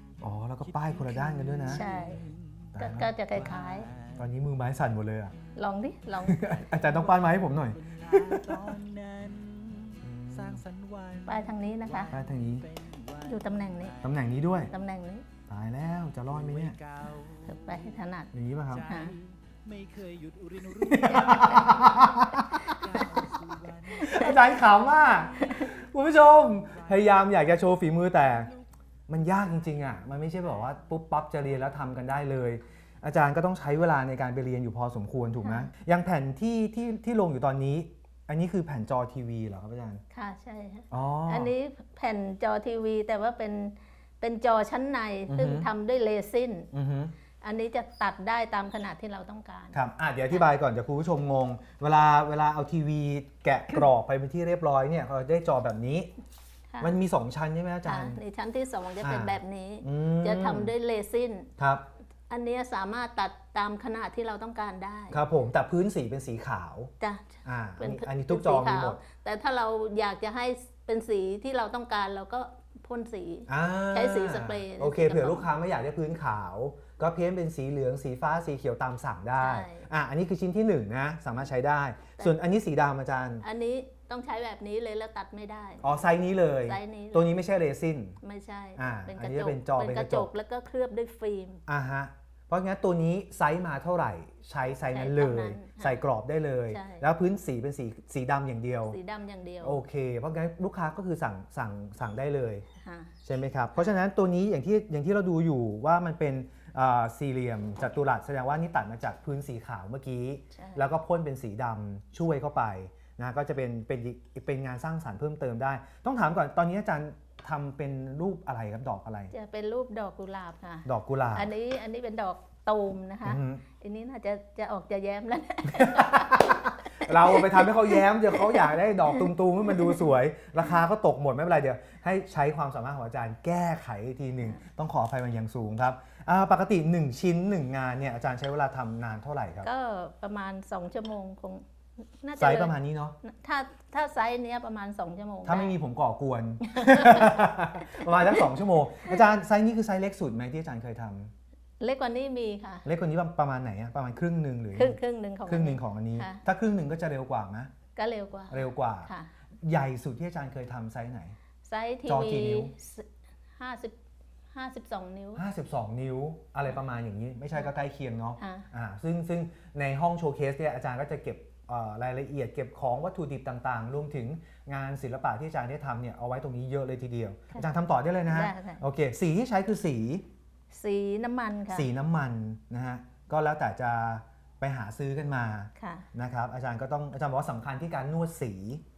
อ๋อ แล้วก็ป้ายคนละด้านกันด้วยนะ ใช่ตายก็แล้วก็จะคล้ายตอนนี้มือไม้สั่นหมดเลยอะๆลองดิ ลอง อาจารย์ต้องป้ายมาให้ผมหน่อย ป้ายทางนี้นะคะ ป้ายทางนี้ อยู่ตำแหน่งนี้ ตำแหน่งนี้ด้วย ตำแหน่งนี้ ตายแล้วจะรอดไหมเนี่ยเถิบไปให้ถนัดอย่างนี้ป่ะครับ ฮะไม่เคยหยุดเรียนรู้ อาจารย์ขำมากคุณผู้ชมพยายามอยากจะโชว์ฝีมือแต่ มันยากจริงๆอะมันไม่ใช่แบบว่าปุ๊บปั๊บจะเรียนแล้วทำกันได้เลย อาจารย์ก็ต้องใช้เวลาในการไปเรียนอยู่พอสมควรถูกไหมอย่างแผ่นที่ที่ที่ลงอยู่ตอนนี้ อันนี้คือแผ่นจอทีวีเหรอครับอาจารย์ ค่ะใช่ฮะอ๋อออันนี้แผ่นจอทีวีแต่ว่าเป็น เป็นจอชั้นในอือฮึซึ่งทำด้วยเรซินอือฮึอันนี้จะตัดได้ตามขนาดที่เราต้องการ ครับอะเดี๋ยวอธิบายก่อนจะคุณผู้ชมงง เวลาเวลาเอาทีวีแกะกรอบไปเป็นที่เรียบร้อยเนี่ยเราได้จอแบบนี้ ค่ะ มันมี 2 ชั้นใช่ไหมอาจาค่ะรย์ ในชั้นที่สองจะเป็นอ่า แบบนี้ อืมจะทำด้วยเรซินครับ อันเนี้ยสามารถตัดตามขนาดที่เราต้องการได้ครับผม แต่พื้นสีเป็นสีขาว จ้ะอ่าอัเป็นนนี้อันนี้ทุกจอเป็นสีมีหมดขาวแต่ถ้าเราอยากจะให้เป็นสีที่เราต้องการเราก็ พ่นสีอ่าใช้สีสเปรย์โอเคสีกระป๋องเผื่อลูกค้าไม่อยากได้พื้นขาว ก็เพ้นท์เป็นสีเหลืองสีฟ้าสีเขียวตามสั่งได้ใช่อะอันนี้คือชิ้นที่หนึ่งนะสามารถใช้ได้ ส่วนอันนี้สีดำอาจารย์ อันนี้ต้องใช้แบบนี้เลยแล้วตัดไม่ได้ อ๋อไซส์นี้เลย ไซส์นี้เลยตัวนี้ไม่ใช่เรซิน ไม่ใช่ อ่า เป็นอักนระนี้จจะกเป็นจอ เป็นกระจก แล้วก็เคลือบด้วยฟิล์ม อ่าฮะ เพราะงั้นตัวนี้ไซส์มาเท่าไหร่ ใช้ไซส์นั้นเลยใช้เท่านั้นใส่กรอบได้เลยใช่แล้วพื้นสีเป็นสีสีดำอย่างเดียว สีดำอย่างเดียวโอเค เพราะงั้นลูกค้าก็คือสั่งสั่งสั่งได้เลยค่ะใช่ไหมครับเพราะฉะนั้นตัวนี้อย่างที่อย่างที่เราดูอยู่ว่ามันเป็นอ่าสี่เหลี่ยมจัตุรัสแสดงว่านี่ตัดมาจากพื้นสีขาวเมื่อกี้ใช่แล้วก็พ่นเป็นสีดำช่วยเข้าไปนะก็จะเป็นเป็นอีกเป็นงานสร้างสรรค์เพิ่มเติมได้ ต้องถามก่อนตอนนี้อาจารย์ ทำเป็นรูปอะไรครับดอกอะไร จะเป็นรูปดอกกุหลาบค่ะ ดอกกุหลาบ อันนี้อันนี้เป็นดอกตูมนะคะ อือฮึ อันนี้น่าจะจะออกจะแย้มแล้วนะเราไปทำให้เขาแย้มเดี๋ยวเขาอยากได้ดอกตุมๆให้มันดูสวย ราคาก็ตกหมดไม่เป็นไรเดี๋ยว ให้ใช้ความสามารถของอาจารย์แก้ไขอีกทีหนึ่งต้องขออภัยมันอย่างสูงครับอ่าปกติ 1 ชิ้น 1 งานเนี่ยอาจารย์ใช้เวลาทำนานเท่าไหร่ครับ ก็ประมาณ 2 ชั่วโมงคง น่าจะไซส์เลยประมาณนี้เนาะถ้าถ้าไซส์เนี้ยประมาณ 2 ชั่วโมงถ้าไม่ด้มีผมก่อกวน ประมาณสักสองชั่วโมง อาจารย์ไซส์นี้คือไซส์เล็กสุดไหมที่อาจารย์เคยทำเล็กกว่านี้มีค่ะ เล็กกว่านี้ประมาณไหนอะประมาณครึ่งหนึ่งหรือครึ่งครึ่งหนึ่งของครึ่งหนึ่งของอันนี้ค่ะถ้าครึ่งหนึ่งก็จะเร็วกว่าไหมก็เร็วกว่า เร็วกว่าค่ะใหญ่สุดที่อาจารย์เคยทำไซส์ไหน ไซส์ทีจอวีกี่นิ้วห้าสิบห้าสิบสองนิ้ว52นิ้ว อะไรประมาณอย่างนี้ ไม่ใช่ก็ใกล้เคียงเนาะค่ะอ่าซึ่งซึ่งในห้องโชว์เคสเนี่ยอาจารย์ก็จะเก็บเอ่อ รายละเอียดเก็บของวัตถุดิบต่างๆ รวมถึงงานศิลปะที่อาจารย์ได้ทำเนี่ยเอาไว้ตรงนี้เยอะเลยทีเดียวค่ะอาจารย์ทำต่อได้เลยนะฮะได้ค่ะ โอเคสีที่ใช้คือสี สีน้ำมันค่ะสีน้ำมันนะฮะก็แล้วแต่จะไปหาซื้อกันมาค่ะ นะครับอาจารย์ก็ต้องอาจารย์บอกว่าสำคัญที่การนวดสี